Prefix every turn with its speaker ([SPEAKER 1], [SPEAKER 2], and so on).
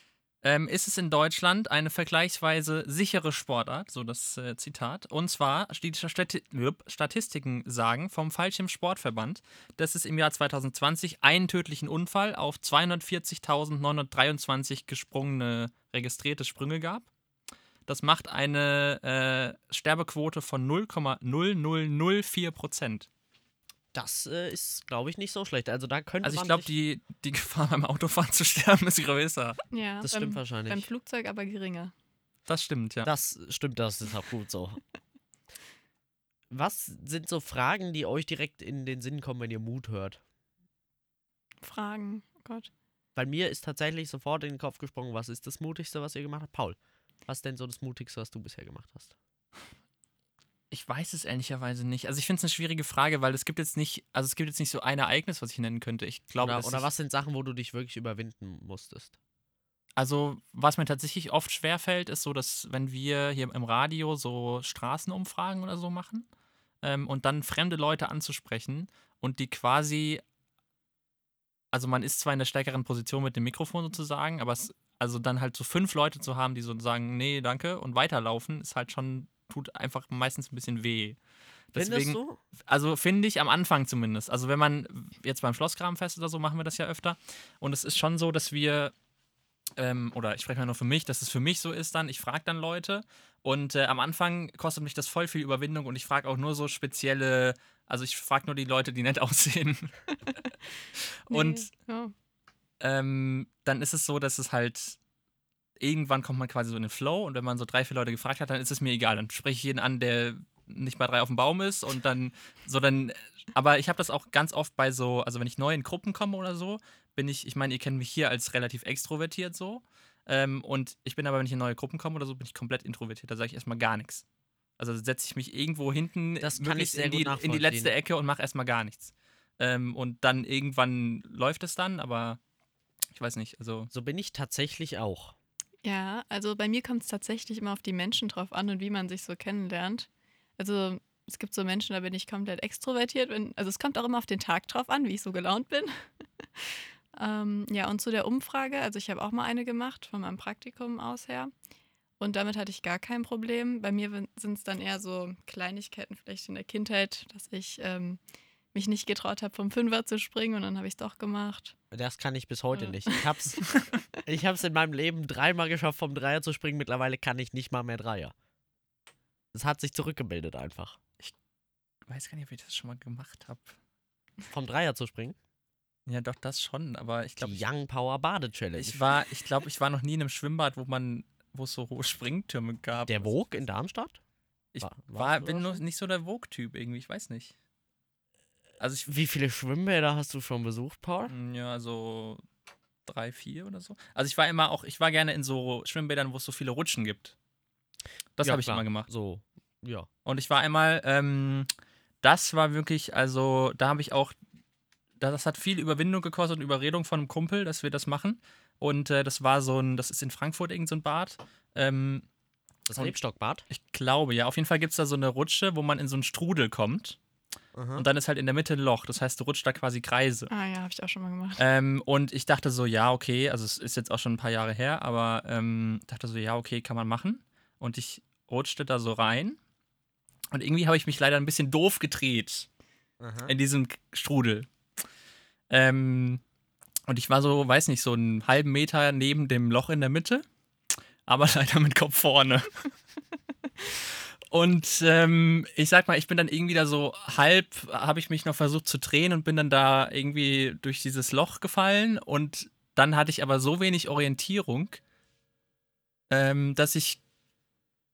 [SPEAKER 1] ähm, ist es in Deutschland eine vergleichsweise sichere Sportart, so das äh, Zitat. Und zwar, die Stati Jupp, Statistiken sagen vom Fallschirmsportverband, dass es im Jahr 2020 einen tödlichen Unfall auf 240.923 gesprungene registrierte Sprünge gab. Das macht eine äh, Sterbequote von 0,0004 Prozent.
[SPEAKER 2] Das äh, ist, glaube ich, nicht so schlecht. Also da könnte
[SPEAKER 1] Also ich
[SPEAKER 2] man
[SPEAKER 1] glaube,
[SPEAKER 2] sich-
[SPEAKER 1] die, die Gefahr beim Autofahren zu sterben ist größer.
[SPEAKER 3] ja
[SPEAKER 2] das
[SPEAKER 3] beim,
[SPEAKER 2] stimmt
[SPEAKER 3] Beim
[SPEAKER 2] wahrscheinlich.
[SPEAKER 3] Flugzeug aber geringer.
[SPEAKER 1] Das stimmt, ja.
[SPEAKER 2] Das stimmt, das ist auch gut so. Was sind so Fragen, die euch direkt in den Sinn kommen, wenn ihr Mut hört?
[SPEAKER 3] Fragen, oh Gott.
[SPEAKER 2] Bei mir ist tatsächlich sofort in den Kopf gesprungen, was ist das Mutigste, was ihr gemacht habt? Paul, was ist denn so das Mutigste, was du bisher gemacht hast?
[SPEAKER 1] Ich weiß es ehrlicherweise nicht. Also ich finde es eine schwierige Frage, weil es gibt jetzt nicht, also es gibt jetzt nicht so ein Ereignis, was ich nennen könnte. Ich glaube,
[SPEAKER 2] oder
[SPEAKER 1] dass
[SPEAKER 2] oder
[SPEAKER 1] ich-
[SPEAKER 2] was sind Sachen, wo du dich wirklich überwinden musstest?
[SPEAKER 1] Also, was mir tatsächlich oft schwerfällt, ist so, dass wenn wir hier im Radio so Straßenumfragen oder so machen, ähm, und dann fremde Leute anzusprechen und die quasi, also man ist zwar in der stärkeren Position mit dem Mikrofon sozusagen, aber es, also dann halt so fünf Leute zu haben, die so sagen, nee, danke und weiterlaufen, ist halt schon, tut einfach meistens ein bisschen weh. Deswegen,
[SPEAKER 2] Wenn das so?
[SPEAKER 1] also finde ich am Anfang zumindest. Also wenn man jetzt beim Schlossgrabenfest oder so machen wir das ja öfter. Und es ist schon so, dass wir, ähm, oder ich spreche mal nur für mich, dass es für mich so ist dann, ich frage dann Leute und äh, am Anfang kostet mich das voll viel Überwindung und ich frage auch nur so spezielle, also ich frage nur die Leute, die nett aussehen. und
[SPEAKER 3] Nee, ja.
[SPEAKER 1] ähm, dann ist es so, dass es halt irgendwann kommt man quasi so in den Flow und wenn man so drei, vier Leute gefragt hat, dann ist es mir egal. Dann spreche ich jeden an, der nicht bei drei auf dem Baum ist und dann so dann. Aber ich habe das auch ganz oft bei so, also wenn ich neu in Gruppen komme oder so, bin ich, ich meine, ihr kennt mich hier als relativ extrovertiert so. Ähm, und ich bin aber, wenn ich in neue Gruppen komme oder so, bin ich komplett introvertiert. Da sage ich erstmal gar nichts. Also setze ich mich irgendwo hinten
[SPEAKER 2] Das kann ich
[SPEAKER 1] möglichst
[SPEAKER 2] sehr
[SPEAKER 1] in, die,
[SPEAKER 2] gut
[SPEAKER 1] in die letzte
[SPEAKER 2] nachvollziehen.
[SPEAKER 1] Ecke und mache erstmal gar nichts. Ähm, und dann irgendwann läuft es dann, aber ich weiß nicht, also.
[SPEAKER 2] So bin ich tatsächlich auch.
[SPEAKER 3] Ja, also bei mir kommt es tatsächlich immer auf die Menschen drauf an und wie man sich so kennenlernt. Also es gibt so Menschen, da bin ich komplett extrovertiert. Wenn, also es kommt auch immer auf den Tag drauf an, wie ich so gelaunt bin. ähm, ja, und zu der Umfrage, also ich habe auch mal eine gemacht von meinem Praktikum aus her. Und damit hatte ich gar kein Problem. Bei mir sind es dann eher so Kleinigkeiten vielleicht in der Kindheit, dass ich ähm, mich nicht getraut habe, vom Fünfer zu springen und dann habe ich es doch gemacht.
[SPEAKER 2] Das kann ich bis heute
[SPEAKER 3] Ja.
[SPEAKER 2] nicht. Ich hab's, ich hab's in meinem Leben dreimal geschafft, vom Dreier zu springen. Mittlerweile kann ich nicht mal mehr Dreier. Es hat sich zurückgebildet einfach.
[SPEAKER 1] Ich weiß gar nicht, ob ich das schon mal gemacht habe.
[SPEAKER 2] Vom Dreier zu springen.
[SPEAKER 1] Ja, doch, das schon, aber ich glaube,
[SPEAKER 2] Die ne? Young Power Bade Challenge.
[SPEAKER 1] ich war, ich glaube, ich war noch nie in einem Schwimmbad, wo man, wo es so hohe Springtürme gab.
[SPEAKER 2] der Vogue in Darmstadt?
[SPEAKER 1] Ich
[SPEAKER 2] Wa-
[SPEAKER 1] war,
[SPEAKER 2] warst du
[SPEAKER 1] bin
[SPEAKER 2] da
[SPEAKER 1] nur
[SPEAKER 2] schon?
[SPEAKER 1] nicht so der Vogue-Typ irgendwie, ich weiß nicht. Also ich,
[SPEAKER 2] Wie viele Schwimmbäder hast du schon besucht, Paul?
[SPEAKER 1] Mm, Ja, so drei, vier oder so. Also ich war immer auch, ich war gerne in so Schwimmbädern, wo es so viele Rutschen gibt. Das
[SPEAKER 2] Ja,
[SPEAKER 1] habe ich
[SPEAKER 2] klar.
[SPEAKER 1] immer gemacht.
[SPEAKER 2] So, ja.
[SPEAKER 1] Und ich war einmal, ähm, das war wirklich, also da habe ich auch, da- das hat viel Überwindung gekostet und Überredung von einem Kumpel, dass wir das machen. Und äh, das war so ein, das ist in Frankfurt irgend so ein Bad. Ähm,
[SPEAKER 2] Das
[SPEAKER 1] Und-
[SPEAKER 2] Rebstockbad.
[SPEAKER 1] ich glaube, ja, auf jeden Fall gibt es da so eine Rutsche, wo man in so einen Strudel kommt. Und dann ist halt in der Mitte ein Loch. Das heißt, du rutscht da quasi Kreise.
[SPEAKER 3] Ah ja, habe ich auch schon mal gemacht.
[SPEAKER 1] Ähm, und ich dachte so, ja, okay, also es ist jetzt auch schon ein paar Jahre her, aber ähm, dachte so, ja, okay, kann man machen. Und ich rutschte da so rein. Und irgendwie habe ich mich leider ein bisschen doof gedreht in diesem K- Strudel. Ähm, und ich war so, weiß nicht, so einen halben Meter neben dem Loch in der Mitte, aber leider mit Kopf vorne. Und ähm, ich sag mal, ich bin dann irgendwie da so halb, habe ich mich noch versucht zu drehen und bin dann da irgendwie durch dieses Loch gefallen. Und dann hatte ich aber so wenig Orientierung, ähm, dass ich